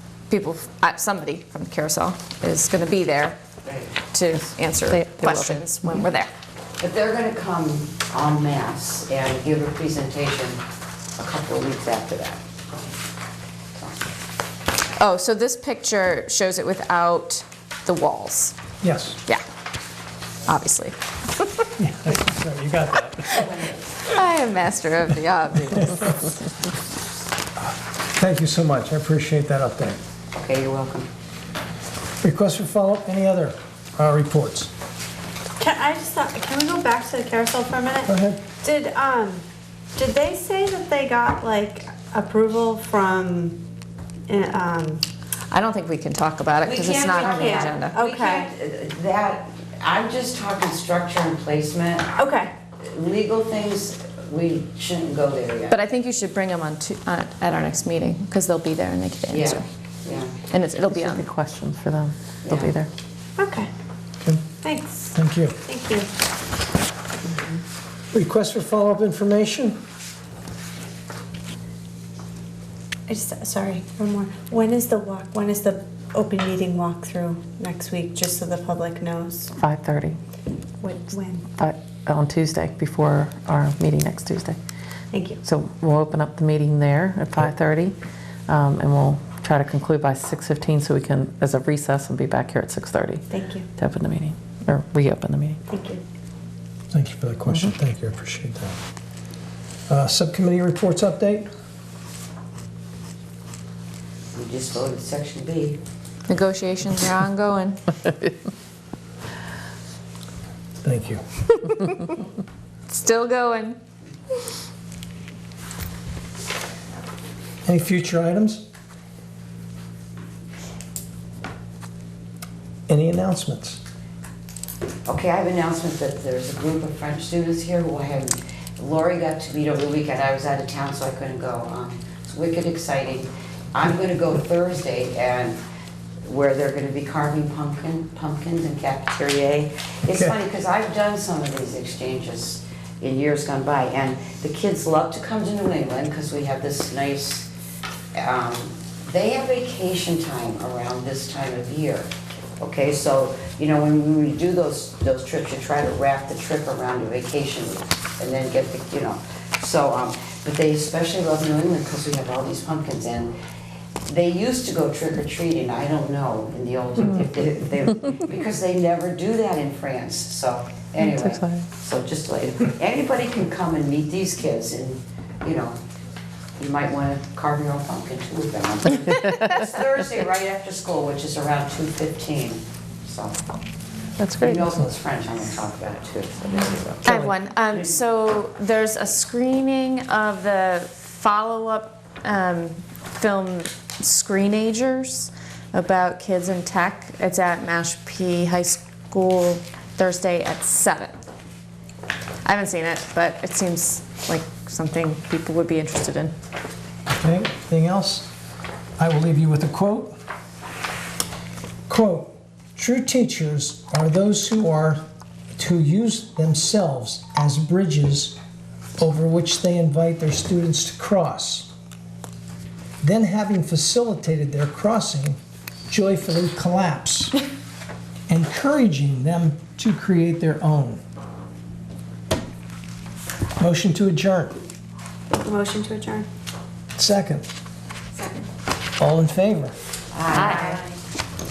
people, uh, somebody from the carousel is going to be there to They- answer they will be. questions when we're there. But they're gonna come en masse and give a presentation a couple of weeks after that. Oh, so this picture shows it without the walls. Yes, Yeah, obviously. so you got that. I am master of the obvious. Thank you so much, I appreciate that update. Okay, you're welcome. Request for follow-up, any other uh, reports? Can, I just thought, can we go back to the carousel for a minute? Go ahead. Did, um, did they say that they got like approval from, uh, um, I don't think we can talk about it We because it's can't- not we on the can't. agenda. We Okay. can't, uh, That, I'm just talking structure and placement. okay, Legal things, we shouldn't go there yet. But I think you should bring them on, Tu- uh, at our next meeting because they'll be there and they can Yeah, answer. yeah. And it's, it'll be Should be on. questions for them. They'll be Yeah. there. okay, Okay, thanks, Thank you. thank you. Request for follow-up information? I just, sorry, one more. When is the walk, when is the open meeting walkthrough next week, just so the public knows? 5:30, When, when? but on Tuesday, before our meeting next Tuesday. Thank you. So we'll open up the meeting there at 5:30, um, and we'll try to conclude by 6:15 so we can, as a recess, and be back here at 6:30 Thank you, to open the meeting, or reopen the meeting. thank you. Thank you for that question, thank you, I appreciate that. Uh, Subcommittee reports update? We just voted section B. Negotiations are ongoing. Thank you. Still going. Any future items? Any announcements? Okay, I have an announcement that there's a group of French students here who I haven't, Lori got to meet over the weekend, I was out of town, so I couldn't go. Um, It's wicked exciting. I'm gonna go Thursday and where they're gonna be carving pumpkin, pumpkins in cafeteria. It's Okay. funny, because I've done some of these exchanges in years gone by, and the kids love to come to New England, because we have this nice, um, they have vacation time around this time of year. Okay, so, you know, when we do those, those trips, you try to wrap the trip around your vacation week, and then get the, you know, so, um, but they especially love New England, because we have all these pumpkins, and they used to go trick or treating, I don't know, in the old, if they, if they- because they never do that in France, so, anyway. exciting. So just like, anybody can come and meet these kids and, you know, you might wanna carve your own pumpkin too with them. It's Thursday, right after school, which is around two fifteen, so. That's You great. know, it's French, I'm gonna talk about it too, so there you go. I have one. Um, so there's a screening of the follow-up um, film Screenagers about kids in tech. It's at Mashpee High School Thursday at seven. I haven't seen it, but it seems like something people would be interested in. Okay, anything else? I will leave you with a quote. Quote, "True teachers are those who are who use themselves as bridges over which they invite their students to cross. Then having facilitated their crossing, joyfully collapse, encouraging them to create their own." Motion to adjourn. Motion to adjourn. Second. All in favor? Hi.